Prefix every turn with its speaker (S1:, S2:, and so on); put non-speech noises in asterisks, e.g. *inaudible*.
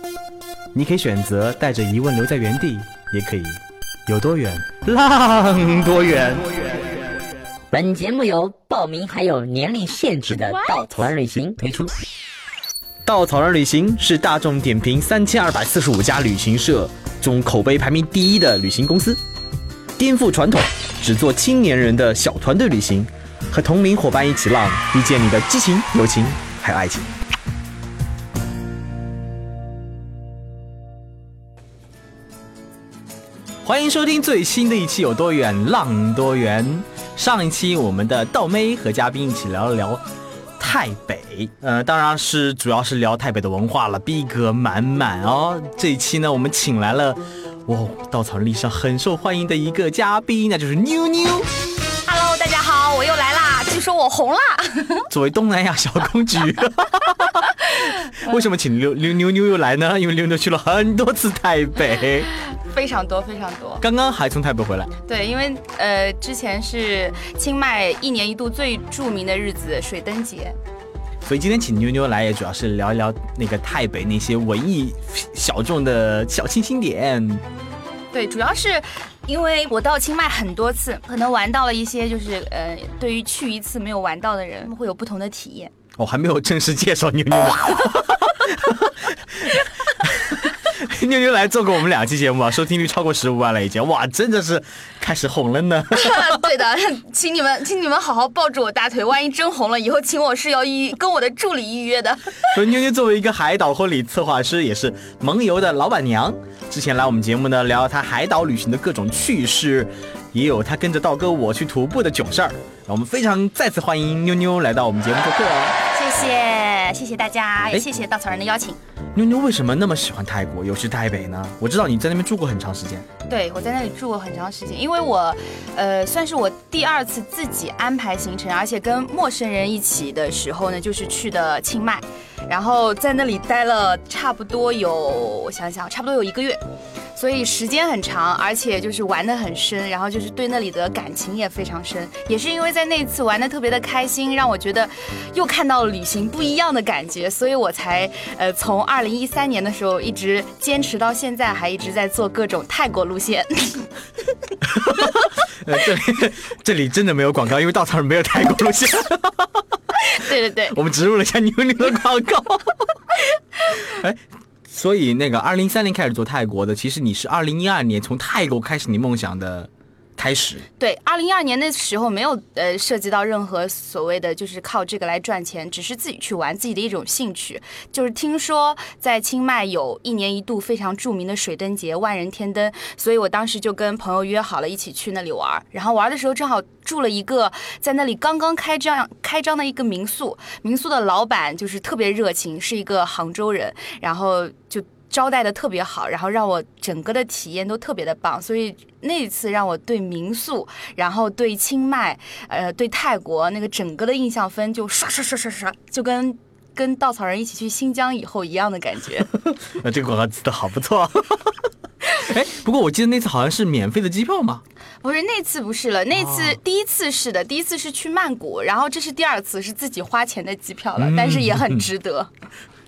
S1: 你可以选择带着疑问留在原地，也可以有多远浪多远。
S2: 本节目由报名还有年龄限制的稻草人旅行推出。
S1: 稻草人旅行是大众点评三千二百四十五家旅行社中口碑排名第一的旅行公司，颠覆传统，只做青年人的小团队旅行，和同龄伙伴一起浪，遇见你的激情、友情还有爱情。欢迎收听最新的一期《有多远浪多远》。上一期我们的道妹和嘉宾一起聊了聊太北，呃，当然是主要是聊太北的文化了，逼格满满哦。这一期呢，我们请来了哇，稻草人历史上很受欢迎的一个嘉宾，那就是妞妞。
S3: 来啦！据说我红了，*laughs*
S1: 作为东南亚小公举，*laughs* 为什么请妞妞妞妞又来呢？因为妞妞去了很多次台北，
S3: 非常多非常多。
S1: 刚刚还从台北回来。
S3: 对，因为呃，之前是清迈一年一度最著名的日子水灯节，
S1: 所以今天请妞妞来，也主要是聊一聊那个台北那些文艺小众的小清新点。
S3: 对，主要是因为我到清迈很多次，可能玩到了一些就是呃，对于去一次没有玩到的人，会有不同的体验。
S1: 我、还没有正式介绍妞妞呢。*laughs* *laughs* 妞妞来做过我们两期节目啊，收听率超过十五万了已经，哇，真的是开始红了呢。*laughs*
S3: 对的，*laughs* 请你们，请你们好好抱住我大腿，万一真红了，以后请我是要预跟我的助理预约的。
S1: 所以妞妞作为一个海岛婚礼策划师，也是萌游的老板娘，之前来我们节目呢聊她海岛旅行的各种趣事，也有她跟着道哥我去徒步的囧事儿。让我们非常再次欢迎妞妞来到我们节目做客哦。
S3: 谢谢，谢谢大家，也谢谢稻草人的邀请。
S1: 妞妞为什么那么喜欢泰国，尤其是台北呢？我知道你在那边住过很长时间。
S3: 对，我在那里住过很长时间，因为我，呃，算是我第二次自己安排行程，而且跟陌生人一起的时候呢，就是去的清迈，然后在那里待了差不多有，我想想，差不多有一个月。所以时间很长，而且就是玩的很深，然后就是对那里的感情也非常深。也是因为在那次玩的特别的开心，让我觉得又看到了旅行不一样的感觉，所以我才呃从二零一三年的时候一直坚持到现在，还一直在做各种泰国路线。*laughs* *laughs*
S1: 呃，这里这里真的没有广告，因为稻草人没有泰国路线，*laughs*
S3: 对对对，
S1: 我们植入了一下妞妞的广告。*laughs* 哎，所以那个二零一三年开始做泰国的，其实你是二零一二年从泰国开始你梦想的开始。
S3: 对，二零一二年那时候没有呃涉及到任何所谓的就是靠这个来赚钱，只是自己去玩自己的一种兴趣。就是听说在清迈有一年一度非常著名的水灯节万人天灯，所以我当时就跟朋友约好了一起去那里玩。然后玩的时候正好住了一个在那里刚刚开张开张的一个民宿，民宿的老板就是特别热情，是一个杭州人，然后就。招待的特别好，然后让我整个的体验都特别的棒，所以那一次让我对民宿，然后对清迈，呃，对泰国那个整个的印象分就刷刷刷刷刷，就跟跟稻草人一起去新疆以后一样的感觉。*laughs*
S1: 那，这个广告词的好不错。*laughs* 哎，不过我记得那次好像是免费的机票吗。
S3: 不是那次不是了，那次、
S1: 哦
S3: 第一次是的，第一次是去曼谷，然后这是第二次是自己花钱的机票了，
S1: 嗯
S3: 但是也很值得。